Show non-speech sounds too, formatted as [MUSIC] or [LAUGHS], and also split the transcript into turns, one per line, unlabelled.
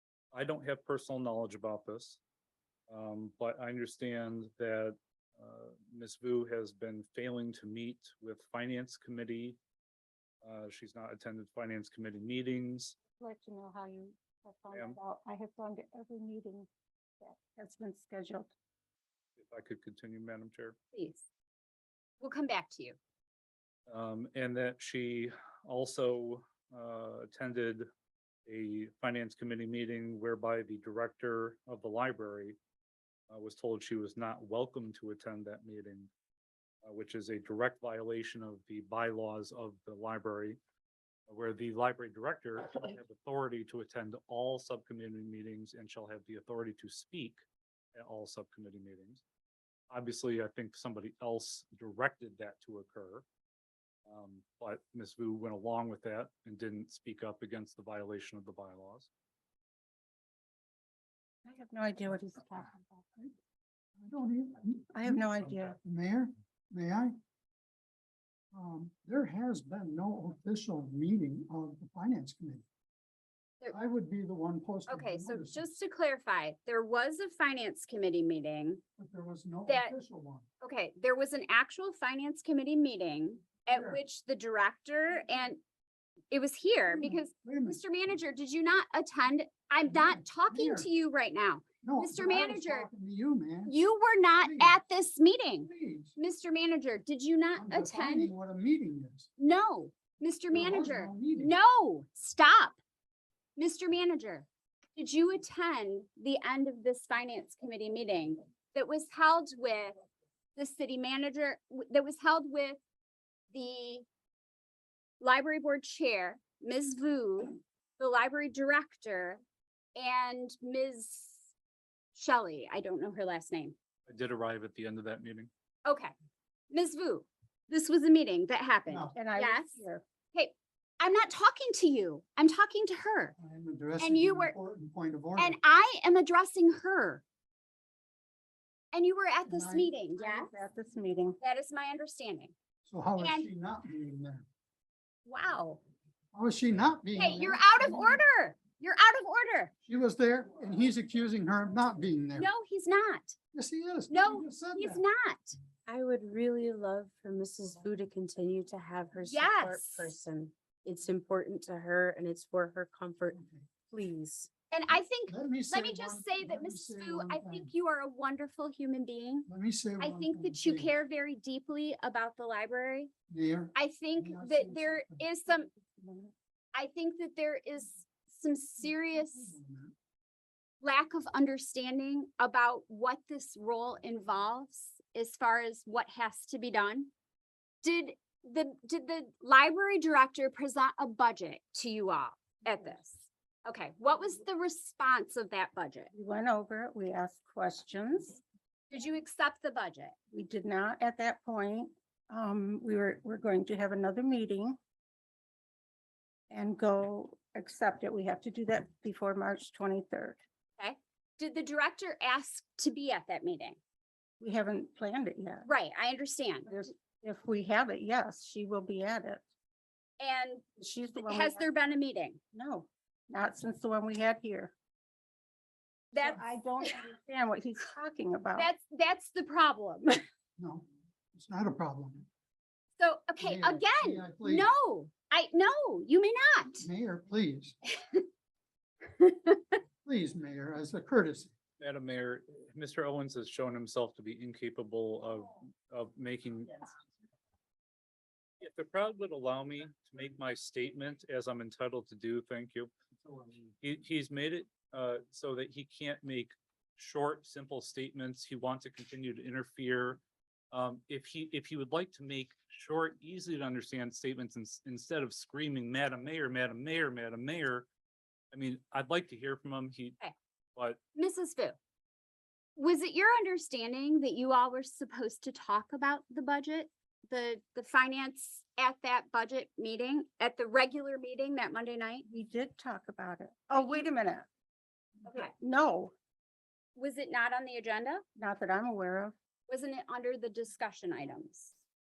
I don't have personal knowledge about this. Um, but I understand that, uh, Ms. Vu has been failing to meet with Finance Committee. Uh, she's not attended Finance Committee meetings.
let you know how you have found
Ma'am?
that out. I have gone to every meeting that has been scheduled.
If I could continue, Madam Chair.
Please. We'll come back to you.
Um, and that she also, uh, attended a finance committee meeting whereby the director of the library uh, was told she was not welcome to attend that meeting, uh, which is a direct violation of the bylaws of the library, where the library director shall have authority to attend all subcommittee meetings and shall have the authority to speak at all subcommittee meetings. Obviously, I think somebody else directed that to occur. Um, but Ms. Vu went along with that and didn't speak up against the violation of the bylaws.
I have no idea what he's talking about.
I don't even.
I have no idea.
Mayor, may I? Um, there has been no official meeting of the finance committee.
There-
I would be the one posting. the
Okay, so
notices,
just to clarify, there was a finance committee meeting.
But there was no
that-
official one.
Okay, there was an actual finance committee meeting at
Sure.
which the director
Mm-hmm.
and it was here
Wait a minute,
because,
Wait a minute,
Mr. Manager, did you not attend? I'm not
Mayor,
talking
Mayor.
to you right now.
no.
Mr.
but I was
Manager,
talking To you, man.
You were not
Please.
at this meeting.
Please.
Mr. Manager, did you not
I'm defining
attend?
What a meeting is.
No, Mr.
There was
Manager.
no meeting.
No, stop. Mr. Manager, did you attend the end of this finance committee meeting that was held with the city manager, w- that was held with the library board chair, Ms. Vu, the library director, and Ms. Shelley, I don't know her last name.
I did arrive at the end of that meeting.
Okay, Ms. Vu, this was a meeting that happened.
No.
And I was
Yes.
here.
I'm not talking to you. I'm talking to her.
I'm addressing
you
an
were-
important point of order.
And I am addressing her. And you were at
And
this
I-
meeting,
I
yeah?
was At this meeting.
That is my understanding.
So how is
and-
she not being there?
Wow.
How is she not being?
Hey,
there?
you're out of order. You're out of order.
She was there and he's accusing her of not being there.
No, he's not.
Yes, he is.
No,
You just said
He's
that.
not.
I would really love for Mrs. Vu to continue to have her support
Yes.
person. It's important to her and it's for her comfort,
Okay.
please.
And I think,
Let me
let me
say one-
just say that,
let me
Mrs.
say
Fu,
one
I
thing.
think you are a wonderful human being.
Let me say.
I
one
think
thing,
that you
Mayor.
care very deeply about the library.
Mayor,
I think
may I say
that there
something?
is some, I think that there is some serious
Hold on a minute.
lack of understanding about what this role involves as far as what has to be done. Did the, did the library director present a budget to you all at this? Okay, what was the response of that budget?
We went over it. We asked questions.
Did you accept the budget?
We did not at that point. Um, we were, we're going to have another meeting and go accept it. We have to do that before March twenty-third.
Did the director ask to be at that meeting?
We haven't planned it yet.
Right, I understand.
There's, if we have it, yes, she will be at it.
And
She's the one. we
has
had-
there been a meeting?
No, not since the one we had here. So
That's,
I
[LAUGHS]
don't understand what he's talking about.
that's, that's the problem. [LAUGHS]
No, it's not a problem.
So, okay,
Mayor, may
again,
I please-
no, I, no, you may not.
Mayor,
[LAUGHS]
please. Please, Mayor, as a courtesy.
Madam Mayor, Mr. Owens has shown himself to be incapable of, of making. If the crowd would allow me to make my statement as I'm entitled to do, thank you. He, he's made it, uh, so that he can't make short, simple statements. He wants to continue to interfere. Um, if he, if he would like to make short, easy to understand statements ins- instead of screaming, Madam Mayor, Madam Mayor, Madam Mayor. I mean, I'd like to hear from him. He,
Okay.
but
Mrs. Fu, was it your understanding that you all were supposed to talk about the budget? The, the finance at that budget meeting, at the regular meeting that Monday night?
We did talk about it. Oh, wait a minute.
Okay.
No,
Was it not on the agenda?
not that I'm aware of.
Wasn't it under the discussion items